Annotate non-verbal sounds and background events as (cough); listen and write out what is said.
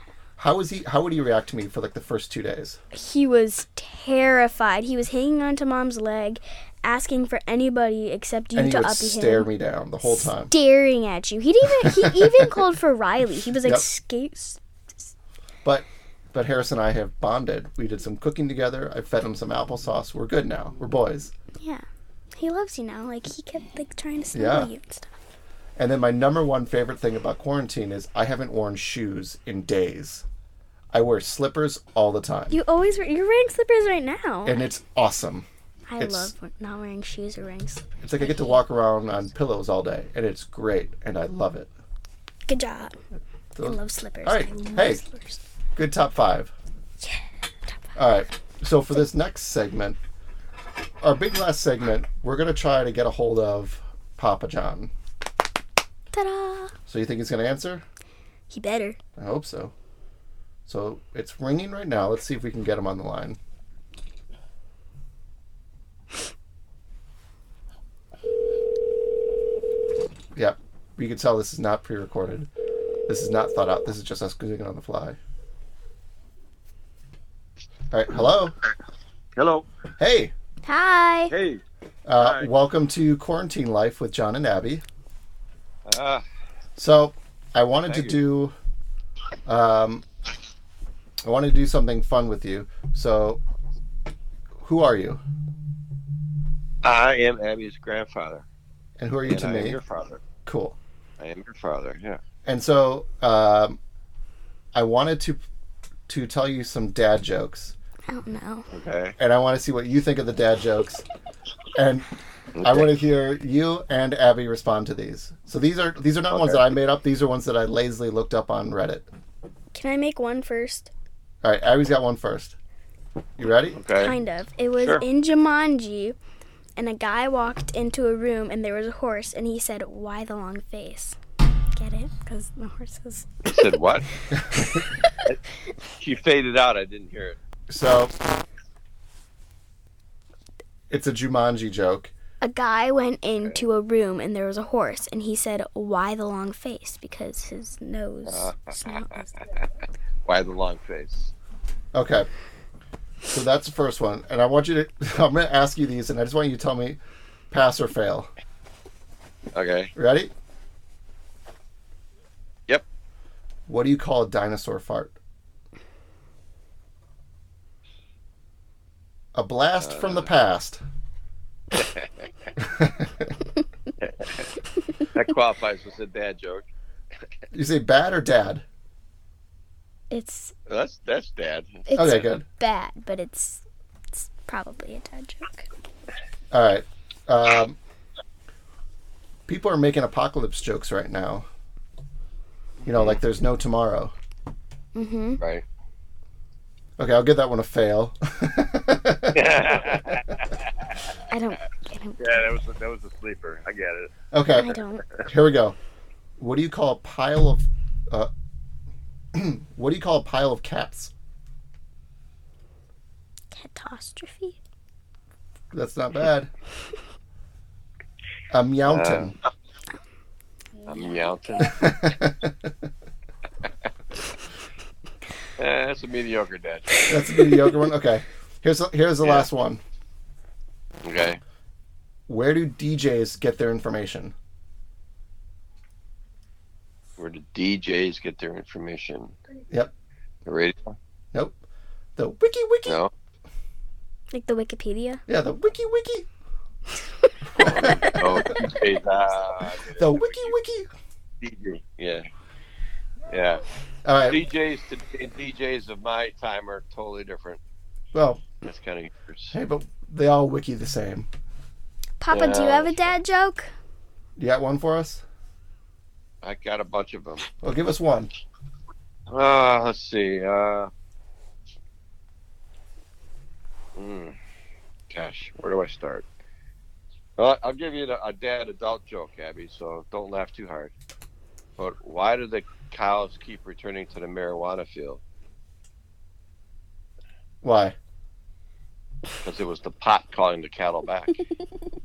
how is he? How would he react to me for like the first two days? He was terrified. He was hanging onto mom's leg, asking for anybody except you And he to would uppy him. stare me down the whole time. staring at you. He didn't even he (laughs) even called for Riley. He was like Yep. skate But but Harrison and I have bonded. We did some cooking together. I fed him some applesauce. We're good now. We're boys. Yeah. He loves you now. Like he kept like trying to snuggle Yeah. you and stuff. And then my number one favorite thing about quarantine is I haven't worn shoes in days. I wear slippers all the time. You always wear you're wearing slippers right now. and it's awesome. I it's- love we- not wearing shoes or wearing slippers. It's like I get to walk around on pillows all day and it's great and I love it. Good job. I So, love slippers. All right. I love Hey. slippers. good top five. All right. So for this next segment, our big last segment, we're going to try to get a hold of Papa John. Ta-da. So you think he's going to answer? He better. I hope so. So it's ringing right now. Let's see if we can get him on the line. Yep. You can tell this is not pre recorded. This is not thought out. This is just us doing it on the fly. All right. Hello. Hello. Hey. Hi. Hey. Uh, Hi. welcome to Quarantine Life with John and Abby. Uh, So I wanted Thank to do, um, I wanted to do something fun with you. So, who are you, I am Abby's grandfather. and who are you And to I am me? your father. Cool. I am your father, yeah. And so, um, I wanted to to tell you some dad jokes, I don't know. Okay. and I want to see what you think of the dad jokes, and I Okay. want to hear you and Abby respond to these. So these are these are not ones Okay. that I made up. These are ones that I lazily looked up on Reddit. Can I make one first? All right, Abby's got one first. You ready? Okay. Kind of. It was Sure. in Jumanji, and a guy walked into a room, and there was a horse, and he said, "Why the long face?" Get it? Because the horse is. I said what? she faded out. I didn't hear it. So It's a Jumanji joke. A guy went into a room and there was a horse, and he said, "Why the long face?" Because his nose (laughs) snout was Why the long face? Okay. So that's the first one, and I want you to. (laughs) I'm going to ask you these, and I just want you to tell me, pass or fail. Okay. Ready? Yep. What do you call a dinosaur fart? A blast from the past. That qualifies as a dad joke. you say bad or dad? It's That's that's dad. it's Okay, good. bad, but it's it's probably a dad joke. All right. Um, people are making apocalypse jokes right now. You know, like there's no tomorrow. Mm-hmm. Right. (laughs) Okay, I'll give that one a fail. (laughs) yeah, I don't. I don't. that was a, that was a sleeper. I get it. okay, I (laughs) don't. here we go. What do you call a pile of? Uh, (clears throat) what do you call a pile of cats? Catastrophe. That's not bad. A mountain. Uh. I'm (laughs) yelping. Eh, that's a mediocre dad joke. That's a mediocre one. Okay, here's here's the Yeah. last one. Okay. Where do DJs get their information? Where do DJs get their information? Yep. The radio? Nope. The wiki wiki. No. Like the Wikipedia. Yeah, the wiki wiki. Oh, DJs. Ah, The wiki wiki. DJ. Yeah. Yeah. All right. DJs to DJs of my time are totally different. Well, That's kind of hey, but they all wiki the same. Papa, do you have a Yeah. dad joke? You got one for us? I got a bunch of them. Well, give us one. Uh, let's see. Uh, mm, gosh, where do I start? Well, I'll give you a, a dad adult joke, Abby, so don't laugh too hard. But why do the cows keep returning to the marijuana field? Why? (laughs) Because it was the pot calling the cattle back.